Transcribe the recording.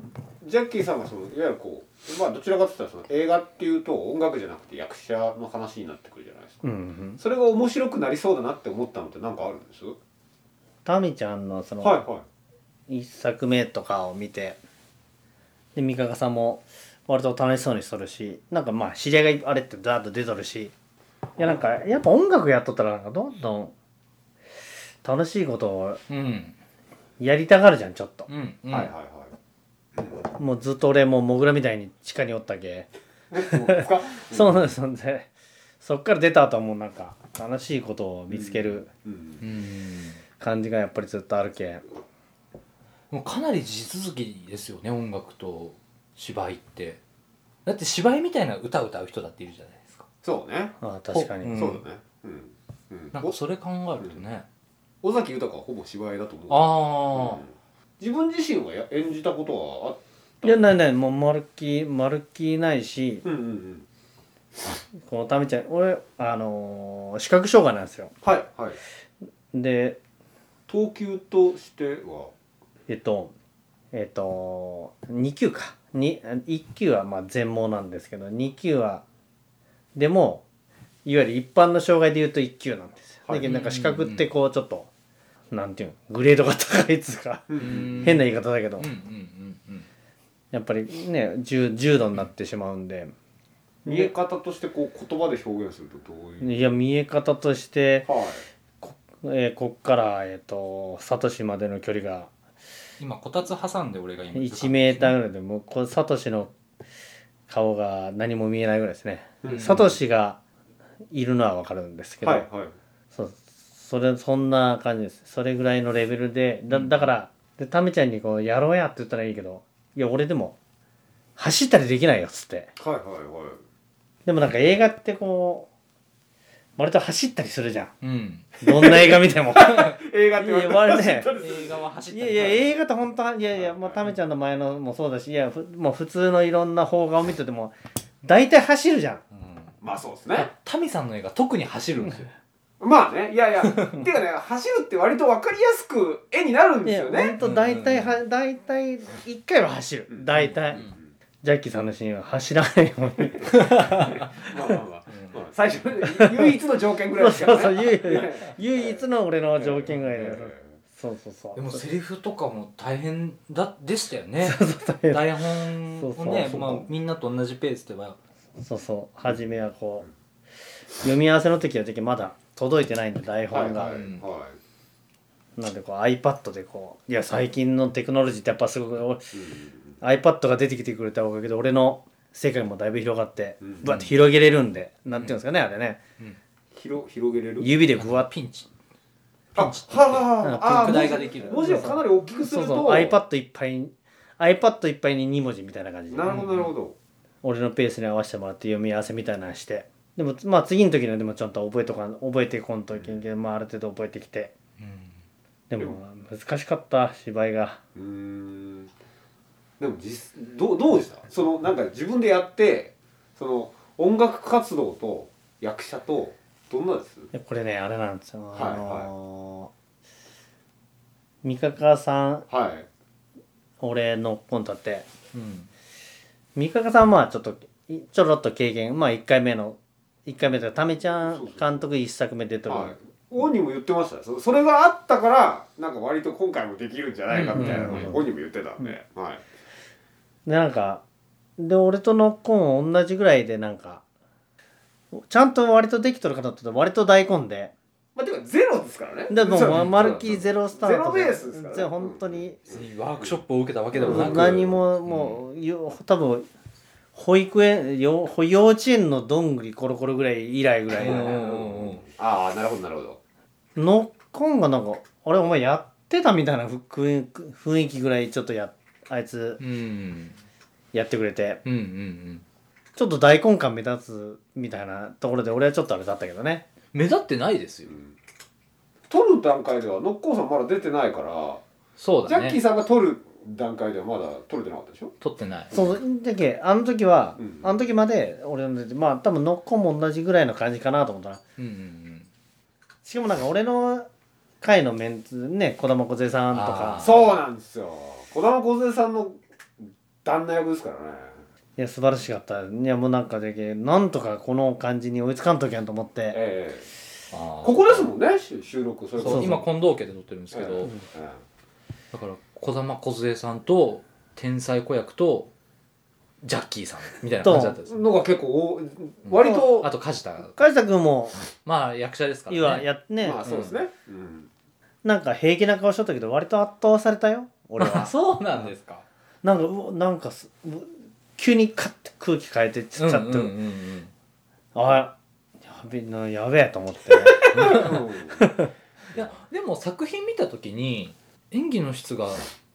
ジャッキーさんがそのいわゆるこうまあどちらかといったらその映画っていうと音楽じゃなくて役者の話になってくるじゃないですかうんうん、それが面白くなりそうだなって思ったのって何かあるんですはタミちゃんのそいのは一作目とかを見てで三鷹さんも割と楽しそうにしとるしなんかまあ知り合いがあれってダーッと出とるしいやなんかやっぱ音楽やっとったらなんかどんどん楽しいことをうんやりたがるじゃんちょっとうんういんはいはいはいもうずっと俺もうモグラみたいに地下におったけえもう深っそうなんですんでそっから出た後はもうなんか楽しいことを見つけるうんうん感じがやっぱりずっとあるけんもうかなり地続きですよね音楽と芝居ってだって芝居みたいな歌歌う人だっているじゃないですかそうね、ああ確かに、ほうんそうだねうん、うんなんかそれ考えるとね、お尾崎豊はほぼ芝居だと思うああ、うん自分自身はや演じたことはあっいやないないもうまるっきりまるっきりないしうんうんうんこのためちゃん俺あのー視覚障害なんですよはいはいで投球としてはえっとえっと2級かに1級はまあ全盲なんですけど2級はでもいわゆる一般の障害でいうと1級なんですよ、はいだけどなんか資格ってこうちょっと、なんていうのグレードが高いっつうかうん変なうん言い方だけど、うんうんうんやっぱりね重重度になってしまうんで、見え方としてこう言葉で表現するとどういう、いや見え方として、はいえーこっから、えっとサトシまでの距離が今こたつ挟んで俺が今1メーターぐらいでもうこうサトシの顔が何も見えないぐらいですね、うんサトシがいるのは分かるんですけど、はいはいそうそれそんな感じですそれぐらいのレベルでだだからでタミちゃんにこう「やろうや」って言ったらいいけどいや俺でも走ったりできないよっつってはいはいはいでもなんか映画ってこう割と走ったりするじゃんうんどんな映画見ても映画って言われたいやまあ 映画は走っいたやりいや映画って本当はいやいやもうタメちゃんの前のもそうだしいやふもう普通のいろんな邦画を見てても大体走るじゃんうんまあそうですねタミさんの映画特に走るんですよまあねいやい やていうかね走るって割と分かりやすく絵になるんいですやよ本ね当大体は大体1回は走る大体、うんジャッキーさんのシーンは走らないようにまあまあまあうんまあ最初の唯一の条件ぐらいですかそうらそうね唯唯一の俺の条件ぐらいだよえそうそうそうでもセリフとかも大変だでしたよね変台本そうそをうねそうまあみんなと同じペースではそうそう初めはこう読み合わせの時は時まだ届いてないんで台えはい本が、はいうんはなんでこう iPad でこういや最近のテクノロジーってやっぱすごくいうん iPad が出てきてくれたおかげで俺の世界もだいぶ広がってうんぶわって広げれるんで、なんていうんですかねあれね広広げれる指でぶわっピンチあピはンチってあはああ拡大文が字できる文字をかなり大きくすそうるそとう iPad いっぱい iPad いっぱいに2文字みたいな感じでなるほどなるほど俺のペースに合わせてもらって読み合わせみたいなのしてでもまあ次の時にはでもちゃんと覚えとかん覚えてこんといけんけど、まあ、ある程度覚えてきてうんでも難しかった芝居がうーんでも実どうどうでしたそのなんか自分でやってその音楽活動と役者とどんなですでこれねあれなんですよ、はいあのー三鷹さんはい俺のコントってうん三鷹さんはまあちょっといちょろっと経験まあ1回目の1回目というかためちゃん監督1作目出てる、はい本人も言ってましたよそそれがあったからなんか割と今回もできるんじゃないかみたいなのをうん本人も言ってたんで、はいでなんかで俺とノッコン同じぐらいでなんかちゃんと割とできとる方だったら割と大根でまあてかゼロですからねでもそううまるっきりゼロスタートゼロベースですからねゼロ本当に別にワークショップを受けたわけでもなく何ももうよ多分保育園よ保幼稚園のどんぐりコロコロぐらい以来ぐらいうんうのんうんうんああなるほどなるほどノッコンがなんかあれお前やってたみたいな雰雰囲気ぐらいちょっとやあいつうんやってくれてうんうんちょっと大根感目立つみたいなところで俺はちょっとあれだったけどね目立ってないですよ撮る段階ではノッコンさんまだ出てないから、そうジだャッキーねさんが撮る段階ではまだ撮れてなかったでしょ撮ってないそうだけあの時は、うんあの時まで俺の出てまあ多分ノッコンも同じぐらいの感じかなと思ったなうんうんうんしかもなんか俺の会のメンツね児玉梢さんとあかーそうなんですよ児玉梢さんの旦那役ですからねいや素晴らしかったいやもうなんかだけなんとかこの感じに追いつかんときゃんと思ってええあーここですもんねし収録それこそうそう今近藤家で撮ってるんですけええどえだから児玉梢さんと天才子役とジャッキーさんみたいな感じだったんですえよのが結構お割と、あと梶田梶田君もまあ役者ですからねいわやってねまあそうですね、うんなんか平気な顔しとったけど割と圧倒されたよ俺あ はそうなんですかなんかうおなんかすう急にカッて空気変えてちっちゃっと、うんうんうんうんあやべえなやべえと思って うんいやでも作品見た時に演技の質が